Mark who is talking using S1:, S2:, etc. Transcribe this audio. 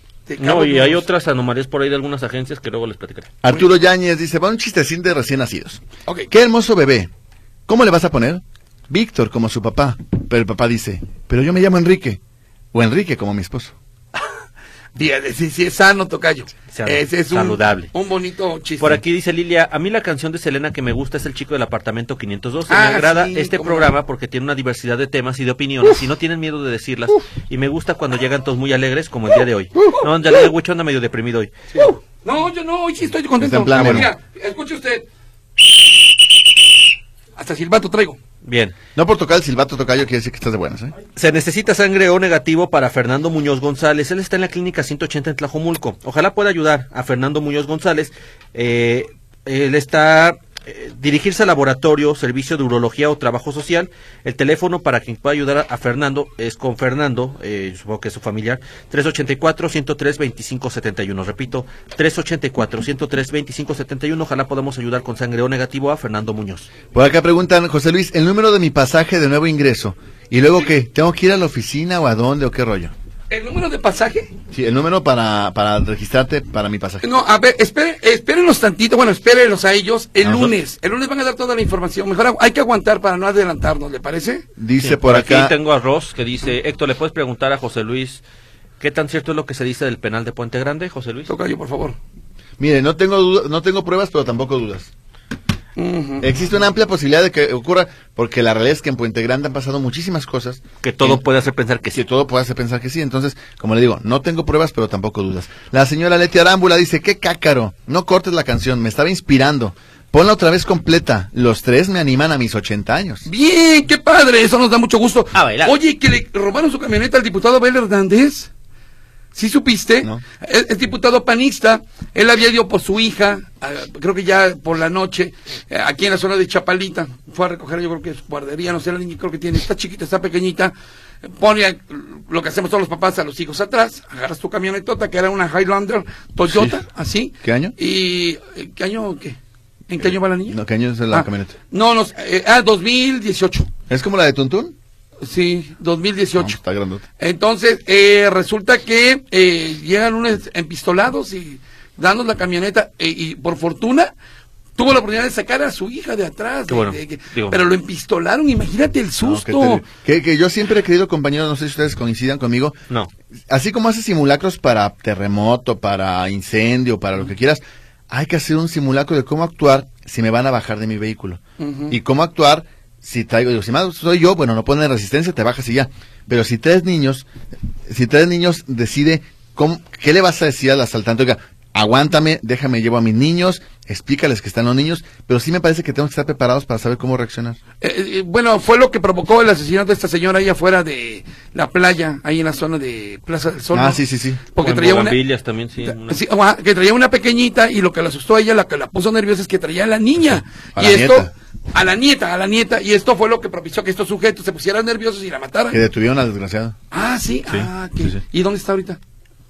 S1: Te cago
S2: No, y
S1: en
S2: hay
S1: Dios.
S2: otras anomalías por ahí de algunas agencias que luego les platicaré.
S3: Arturo Yáñez dice, va un chistecín de recién nacidos.
S1: Ok.
S3: Qué hermoso bebé. ¿Cómo le vas a poner? Víctor como su papá. Pero el papá dice, pero yo me llamo Enrique. O Enrique como mi esposo.
S1: Fíjate, sí, sí, es sano, tocayo.
S2: Sano,
S1: Ese es un,
S2: saludable.
S1: un bonito chiste.
S2: Por aquí dice Lilia, a mí la canción de Selena que me gusta es El chico del apartamento 512.
S1: Ah,
S2: me agrada
S1: sí,
S2: este
S1: cómo
S2: programa porque tiene una diversidad de temas y de opiniones y no tienen miedo de decirlas. Y me gusta cuando llegan todos muy alegres como el día de hoy. No, ya le Huicho anda medio deprimido hoy.
S1: No, yo no, hoy sí estoy
S3: Está
S1: contento.
S3: en plan
S1: Ah,
S3: bueno.
S1: Mira, escuche usted. Hasta silbato traigo.
S2: Bien.
S3: No por tocar el silbato tocayo quiere decir que estás de buenas, ¿eh?
S2: Se necesita sangre O negativo para Fernando Muñoz González. Él está en la clínica 180 en Tlajomulco. Ojalá pueda ayudar a Fernando Muñoz González. Eh, él está eh, dirigirse al laboratorio, servicio de urología o trabajo social. El teléfono para quien pueda ayudar a, a Fernando es con Fernando, eh, yo supongo que es su familiar, 384-103-2571. Repito, 384-103-2571. Ojalá podamos ayudar con sangre O negativo a Fernando Muñoz.
S3: Por acá preguntan, José Luis, el número de mi pasaje de nuevo ingreso. ¿Y luego qué? ¿Tengo que ir a la oficina o a dónde o qué rollo?
S1: ¿El número de pasaje?
S3: Sí, el número para, para registrarte para mi pasaje.
S1: No, a ver, espere, espérenlos tantito. Bueno, espérenlos a ellos el
S2: A nosotros.
S1: lunes. El lunes van a dar toda la información. Mejor agu- hay que aguantar para no adelantarnos, ¿le parece?
S3: Dice
S2: Sí,
S3: por acá.
S2: Aquí tengo a Ross que dice, Héctor, ¿le puedes preguntar a José Luis qué tan cierto es lo que se dice del penal de Puente Grande, José Luis?
S1: Toca yo, por favor.
S3: Mire, no tengo, duda- no tengo pruebas, pero tampoco dudas.
S1: Ujú.
S3: Existe una amplia posibilidad de que ocurra, porque la realidad es que en Puente Grande han pasado muchísimas cosas.
S2: Que todo
S3: En-
S2: puede hacer pensar que
S3: que
S2: sí.
S3: todo puede hacer pensar que sí. Entonces, como le digo, no tengo pruebas, pero tampoco dudas. La señora Leti Arámbula dice, qué cácaro, no cortes la canción, me estaba inspirando. Ponla otra vez completa. Los tres me animan a mis 80 años.
S1: Bien, qué padre, eso nos da mucho gusto.
S2: A bailar.
S1: Oye, que le robaron su camioneta al diputado Abel Hernández. ¿Sí supiste?
S3: No.
S1: El, el diputado panista, él había ido por su hija, ah, creo que ya por la noche, eh, aquí en la zona de Chapalita. Fue a recoger, yo creo que su guardería, no sé, la niña creo que tiene, está chiquita, está pequeñita. Eh, Pone a- lo que hacemos todos los papás a los hijos atrás, agarras tu camionetota, que era una Highlander Toyota,
S3: Sí.
S1: así.
S3: ¿Qué año?
S1: ¿Y eh, qué año o qué? ¿En qué año va la niña?
S3: No, ¿qué año es la
S1: Ah,
S3: camioneta?
S1: No, no, eh, ah, 2018.
S3: ¿Es como la de Tuntún?
S1: Sí,
S3: No, pues,
S1: 2018.
S3: está grandota.
S1: Entonces, eh, resulta que eh, llegan unos empistolados y danos la camioneta eh, y por fortuna tuvo la oportunidad de sacar a su hija de atrás.
S2: Qué
S1: de-
S2: bueno,
S1: de- que-
S2: digo-
S1: pero lo empistolaron, imagínate el
S3: No,
S1: susto.
S3: qué Ah, terrible. que, que yo siempre he querido, compañeros, no sé si ustedes coincidan conmigo,
S2: No.
S3: así como hace simulacros para terremoto, para incendio, para lo que quieras, hay que hacer un simulacro de cómo actuar si me van a bajar de mi vehículo.
S1: Ujú.
S3: Y cómo actuar si traigo, digo, si más soy yo, bueno, no ponen resistencia, te bajas y ya. Pero si tres niños, si tres niños decide cómo, qué le vas a decir al asaltante, oiga, aguántame, déjame, llevo a mis niños, explícales que están los niños, pero sí me parece que tenemos que estar preparados para saber cómo reaccionar.
S1: Eh, eh, bueno, fue lo que provocó el asesinato de esta señora ahí afuera de la playa, ahí en la zona de Plaza del Sol.
S3: Ah,
S1: ¿no?
S3: sí, sí, sí.
S1: Porque
S2: O en
S1: traía una,
S2: Bugambilias también, sí. una-
S1: Sí, ajá, que traía una pequeñita y lo que la asustó a ella, la que la puso nerviosa es que traía a la niña.
S3: A
S1: y
S3: la
S1: esto,
S3: nieta.
S1: a la nieta, a la nieta, y esto fue lo que propició que estos sujetos se pusieran nerviosos y la mataran.
S3: Que detuvieron al desgraciado.
S1: Ah, sí, ah, que-
S3: sí, sí.
S1: ¿y dónde está ahorita?